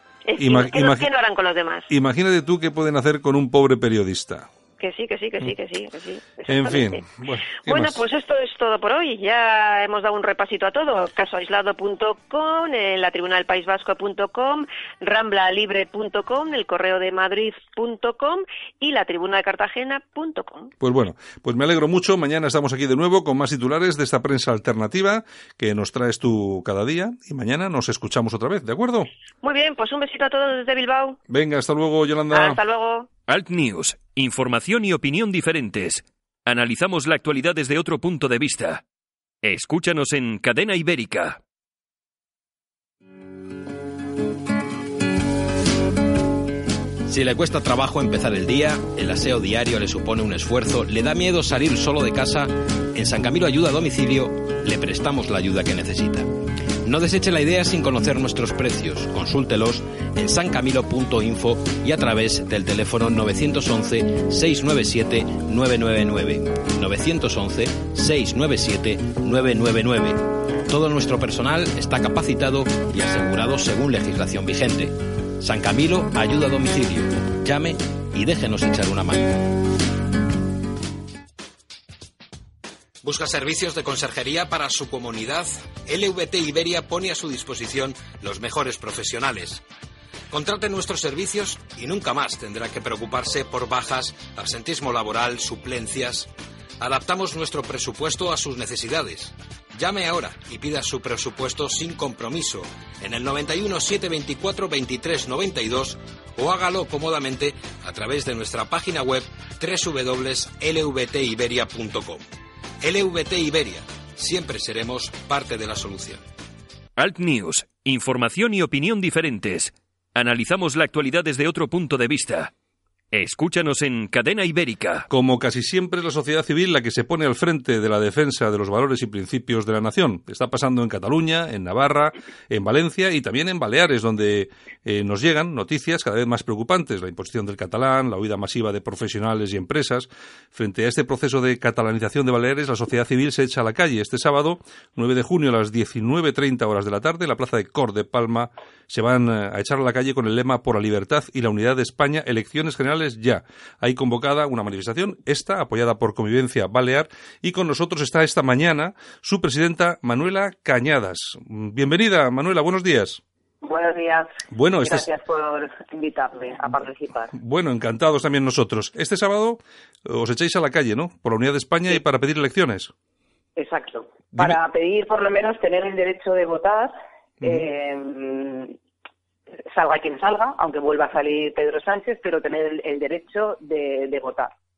¿qué, no, harán con los demás? Imagínate tú qué pueden hacer con un pobre periodista. Que sí, que sí, que sí, que sí. Que sí en fin. Bueno, pues esto es todo por hoy. Ya hemos dado un repasito a todo. Casoaislado.com, eh, la tribuna del País Vasco.com, ramblalibre.com, el correo de Madrid.com y la tribuna de Cartagena.com. Pues bueno, pues me alegro mucho. Mañana estamos aquí de nuevo con más titulares de esta prensa alternativa que nos traes tú cada día y mañana nos escuchamos otra vez, ¿de acuerdo? Muy bien, pues un besito a todos desde Bilbao. Venga, hasta luego, Yolanda. Hasta luego. Alt News, información y opinión diferentes. Analizamos la actualidad desde otro punto de vista. Escúchanos en Cadena Ibérica. Si le cuesta trabajo empezar el día, el aseo diario le supone un esfuerzo, le da miedo salir solo de casa, en San Camilo Ayuda a Domicilio le prestamos la ayuda que necesita. No deseche la idea sin conocer nuestros precios. Consúltelos en sancamilo.info y a través del teléfono 911-697-999. 911-697-999. Todo nuestro personal está capacitado y asegurado según legislación vigente. San Camilo ayuda a domicilio. Llame y déjenos echar una mano. ¿Busca servicios de conserjería para su comunidad? LVT Iberia pone a su disposición los mejores profesionales. Contrate nuestros servicios y nunca más tendrá que preocuparse por bajas, absentismo laboral, suplencias. Adaptamos nuestro presupuesto a sus necesidades. Llame ahora y pida su presupuesto sin compromiso en el 91 724 23 92 o hágalo cómodamente a través de nuestra página web www.lvtiberia.com. LVT Iberia. Siempre seremos parte de la solución. Alt News. Información y opinión diferentes. Analizamos la actualidad desde otro punto de vista. Escúchanos en Cadena Ibérica. Como casi siempre es la sociedad civil la que se pone al frente de la defensa de los valores y principios de la nación. Está pasando en Cataluña, en Navarra, en Valencia y también en Baleares, donde eh, nos llegan noticias cada vez más preocupantes. La imposición del catalán, la huida masiva de profesionales y empresas. Frente a este proceso de catalanización de Baleares, la sociedad civil se echa a la calle. Este sábado, 9 de junio a las 19.30 horas de la tarde, en la plaza de Cor de Palma, se van eh, a echar a la calle con el lema Por la libertad y la unidad de España, elecciones generales ya. Hay convocada una manifestación, esta apoyada por Convivencia Balear, y con nosotros está esta mañana su presidenta Manuela Cañadas. Bienvenida, Manuela, buenos días. Buenos días. Bueno, este Gracias por invitarme a participar. Bueno, encantados también nosotros. Este sábado os echáis a la calle, ¿no? Por la unidad de España y para pedir elecciones. Exacto. Para pedir, por lo menos, tener el derecho de votar salga quien salga, aunque vuelva a salir Pedro Sánchez, pero tener el, derecho de, votar.